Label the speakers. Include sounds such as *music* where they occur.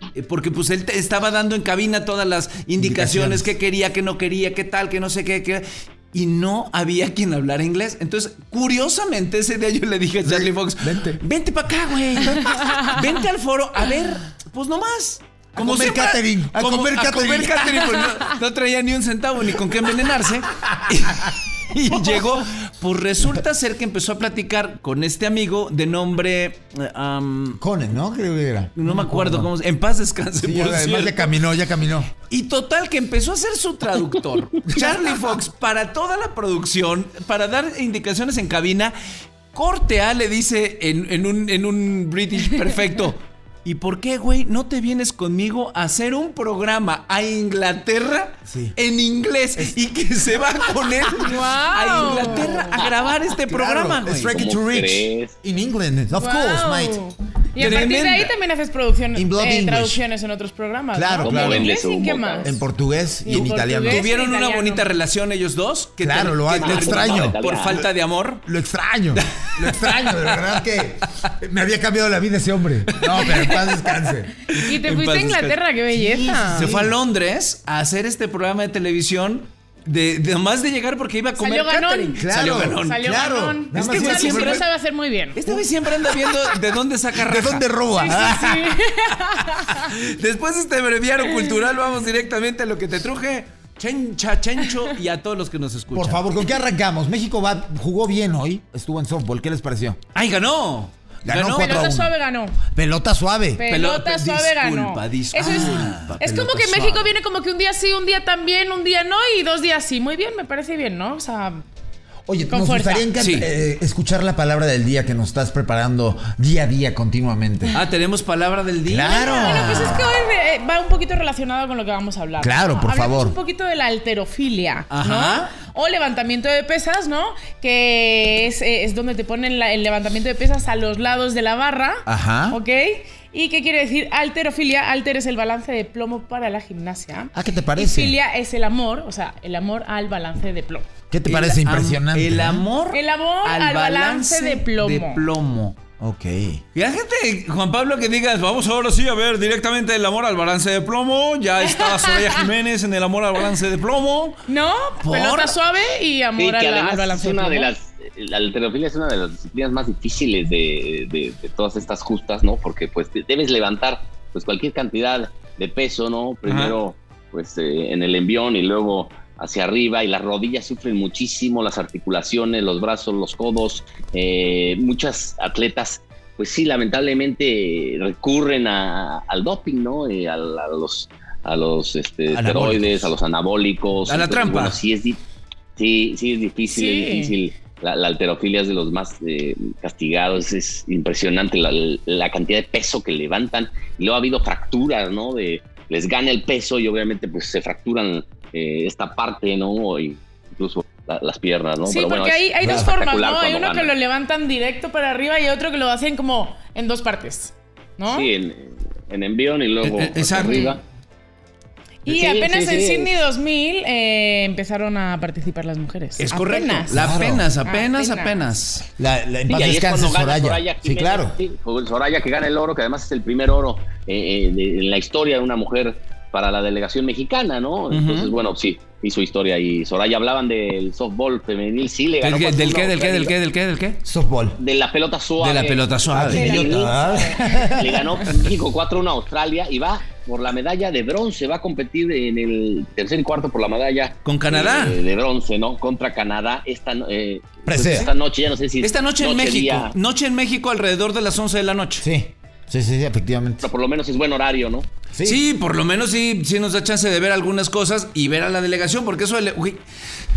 Speaker 1: eh, Porque pues él te- estaba dando en cabina todas las indicaciones,
Speaker 2: Indicaciones.
Speaker 1: que quería, que no quería, qué tal, que no sé qué, qué. Y no había quien hablara inglés. Entonces, curiosamente, ese día yo le dije a Charlie Fox,
Speaker 2: Vente.
Speaker 1: Vente para acá, güey. Vente al foro. A ver, pues nomás.
Speaker 2: A comer catering, a comer
Speaker 1: a comer
Speaker 2: catering.
Speaker 1: catering, pues no, no traía ni un centavo ni con qué envenenarse. Y, y llegó. Pues resulta ser que empezó a platicar con este amigo de nombre. eh, um,
Speaker 2: Conan, ¿no? Creo que era.
Speaker 1: no me acuerdo cómo se En paz descanse,
Speaker 2: Sí,
Speaker 1: por
Speaker 2: además
Speaker 1: cierto.
Speaker 2: ya caminó, ya caminó.
Speaker 1: Y total que empezó a ser su
Speaker 2: *laughs*
Speaker 1: traductor, Charlie Fox, para toda la producción, para dar indicaciones en cabina. Corte A le dice en, en un, en un British perfecto. ¿Y por qué, güey, no te vienes conmigo a hacer un programa a Inglaterra
Speaker 2: Sí.
Speaker 1: en inglés? Y que se va con
Speaker 2: *laughs*
Speaker 1: él a
Speaker 3: Guau.
Speaker 1: Inglaterra a grabar este programa,
Speaker 2: Claro,
Speaker 1: güey.
Speaker 2: It's ready to
Speaker 4: ¿Cómo
Speaker 2: reach.
Speaker 4: crees?
Speaker 2: In England, of course,
Speaker 3: Wow.
Speaker 2: mate.
Speaker 3: Y a partir de
Speaker 1: Tremenda.
Speaker 3: ahí también haces producciones,
Speaker 2: In blood
Speaker 3: eh,
Speaker 2: English.
Speaker 3: traducciones en otros programas.
Speaker 2: Claro,
Speaker 3: ¿no?
Speaker 2: claro.
Speaker 3: ¿En
Speaker 2: Como
Speaker 3: inglés
Speaker 4: vendes
Speaker 3: y en qué
Speaker 4: humo,
Speaker 3: más?
Speaker 2: En portugués y,
Speaker 3: Y
Speaker 2: en
Speaker 3: en
Speaker 2: italiano.
Speaker 3: portugués.
Speaker 1: Tuvieron una
Speaker 3: Italiano.
Speaker 1: bonita relación ellos dos. Que
Speaker 2: Claro, lo,
Speaker 1: que
Speaker 2: lo
Speaker 4: tal?
Speaker 2: extraño.
Speaker 4: tal?
Speaker 1: Por falta de amor.
Speaker 2: Lo extraño. Lo extraño, de verdad que me había cambiado la vida ese hombre. No, pero en paz descanse.
Speaker 3: Y te
Speaker 1: En
Speaker 3: fuiste
Speaker 1: paz
Speaker 3: a Inglaterra, qué belleza.
Speaker 1: Se fue a Londres a hacer este programa de televisión de, de más de llegar porque iba a comer
Speaker 3: Salió ganón.
Speaker 1: catering.
Speaker 2: Claro.
Speaker 1: Salió ganón.
Speaker 3: Salió
Speaker 2: claro.
Speaker 3: ganón.
Speaker 2: Nada
Speaker 1: más
Speaker 3: Es que
Speaker 1: iba a
Speaker 3: Charlie,
Speaker 1: comer-
Speaker 3: pero sabe hacer muy bien.
Speaker 1: Este güey siempre anda viendo de dónde saca raja.
Speaker 2: *laughs* ¿De dónde roba? Ah,
Speaker 3: Sí,
Speaker 1: Después de este breviario cultural, vamos directamente a lo que te truje. Chencha, chencho y a todos los que nos escuchan.
Speaker 2: Por favor, ¿con qué arrancamos? México va- jugó bien hoy. Estuvo en softball. ¿Qué les pareció?
Speaker 1: ¡Ay, ganó!
Speaker 2: Ganó cuatro a
Speaker 3: Pelota
Speaker 2: uno.
Speaker 3: suave ganó.
Speaker 2: Pelota suave.
Speaker 3: Pelota
Speaker 1: Pelota-
Speaker 3: suave ganó.
Speaker 1: disculpa, disculpa,
Speaker 3: Eso es, es
Speaker 1: pelota
Speaker 3: como que
Speaker 1: suave.
Speaker 3: México viene como que un día sí, un día también, un día no y dos días sí. Muy bien, me parece bien, ¿no? O sea,
Speaker 2: Oye,
Speaker 3: Con
Speaker 2: nos
Speaker 3: fuerza.
Speaker 2: gustaría encant-
Speaker 1: Sí.
Speaker 2: eh, escuchar la palabra del día que nos estás preparando día a día continuamente.
Speaker 1: Ah, tenemos palabra del día.
Speaker 2: Claro.
Speaker 3: bueno, pues es que hoy eh, va un poquito relacionado con lo que vamos a hablar.
Speaker 2: Claro,
Speaker 3: ¿no?
Speaker 2: por
Speaker 3: Hablemos
Speaker 2: favor.
Speaker 3: un poquito de la alterofilia,
Speaker 1: Ajá.
Speaker 3: ¿no? O levantamiento de pesas, ¿no? Que es, eh, es donde te ponen la- el levantamiento de pesas a los lados de la barra.
Speaker 2: Ajá.
Speaker 3: ¿Ok? ¿Y qué quiere decir alterofilia? Alter es el balance de plomo para la gimnasia.
Speaker 2: Ah, ¿qué te parece?
Speaker 3: Y filia es el amor, o sea, el amor al balance de plomo.
Speaker 2: ¿Qué te
Speaker 1: El
Speaker 2: parece
Speaker 1: am-
Speaker 2: impresionante?
Speaker 1: El
Speaker 2: eh?
Speaker 1: amor,
Speaker 3: El amor al balance de plomo.
Speaker 1: de plomo.
Speaker 2: Ok.
Speaker 1: Y hay gente, Juan Pablo, que digas, vamos ahora sí a ver directamente el amor al balance de plomo. Ya está Soraya Jiménez en el amor al balance de plomo.
Speaker 3: ¿No?
Speaker 1: ¿Por?
Speaker 3: Pelota suave y amor
Speaker 4: Sí,
Speaker 3: al,
Speaker 4: que
Speaker 3: al
Speaker 4: además
Speaker 3: balance
Speaker 4: es una
Speaker 3: de
Speaker 4: de
Speaker 3: plomo.
Speaker 4: las, la alterofilia es una de las disciplinas más difíciles de, de- de todas estas justas, ¿no? Porque pues te- debes levantar pues cualquier cantidad de peso, ¿no? Primero pues eh, en el envión y luego hacia arriba y las rodillas sufren muchísimo, las articulaciones, los brazos, los codos, eh, muchas atletas pues sí, lamentablemente recurren a- al doping, ¿no? Eh, a, la- a los a los este,
Speaker 2: Anabólicos.
Speaker 4: esteroides, a los anabólicos.
Speaker 1: A la trampa.
Speaker 4: bueno, sí es, di- Sí, sí, es difícil,
Speaker 3: Sí.
Speaker 4: es difícil. La, la alterofilia es de los más eh, castigados, es impresionante la, la cantidad de peso que levantan. Y luego ha habido fracturas, ¿no? De, les gana el peso y obviamente pues se fracturan eh, esta parte, ¿no? Y incluso la- las piernas, ¿no?
Speaker 3: Sí,
Speaker 4: Pero bueno,
Speaker 3: porque hay,
Speaker 4: es
Speaker 3: hay dos formas,
Speaker 4: espectacular
Speaker 3: ¿no? Hay
Speaker 4: cuando
Speaker 3: uno que
Speaker 4: ganan.
Speaker 3: lo levantan directo para arriba y otro que lo hacen como en dos partes, ¿no?
Speaker 4: Sí, en, en envión y luego
Speaker 1: Eh, eh,
Speaker 4: hacia
Speaker 1: exacto.
Speaker 4: arriba.
Speaker 3: y
Speaker 4: Sí,
Speaker 3: apenas
Speaker 4: sí,
Speaker 3: en
Speaker 4: sí.
Speaker 3: Sydney 2000 eh, empezaron a participar las mujeres.
Speaker 1: Es correcto.
Speaker 3: Apenas.
Speaker 1: La apenas,
Speaker 3: Claro.
Speaker 1: apenas, apenas.
Speaker 3: Apenas.
Speaker 2: La, la, en
Speaker 4: Sí,
Speaker 2: paz
Speaker 4: ahí es
Speaker 2: descanse,
Speaker 4: cuando gana
Speaker 2: Soraya. Sí,
Speaker 4: Jiménez,
Speaker 2: claro.
Speaker 4: sí, fue Soraya que gana el oro, que además es el primer oro eh, eh, de- en la historia de una mujer para la delegación mexicana, ¿no? Entonces, bueno, sí, hizo historia y Soraya hablaban del softball femenil, sí le ganó.
Speaker 1: ¿Del qué, del
Speaker 4: 4-1,
Speaker 1: qué, del qué, del qué, del qué, del qué?
Speaker 2: Softball.
Speaker 4: De la pelota suave.
Speaker 1: De la pelota suave.
Speaker 3: Sí.
Speaker 2: Idiota, ¿ah?
Speaker 4: Le ganó México 4-1 a Australia y va por la medalla de bronce, va a competir en el tercer y cuarto por la medalla.
Speaker 1: ¿Con Canadá?
Speaker 4: eh, de bronce, ¿no? Contra Canadá esta, no- eh, pues,
Speaker 2: Presea.
Speaker 4: esta noche, ya no sé si.
Speaker 1: Esta noche en México.
Speaker 4: día,
Speaker 1: Noche en México alrededor de las 11 de la noche.
Speaker 2: Sí. Sí, sí, sí, efectivamente.
Speaker 4: pero por lo menos es buen horario, ¿no?
Speaker 1: Sí. por lo menos sí, sí nos da chance de ver algunas cosas y ver a la delegación, porque eso... de le- güey,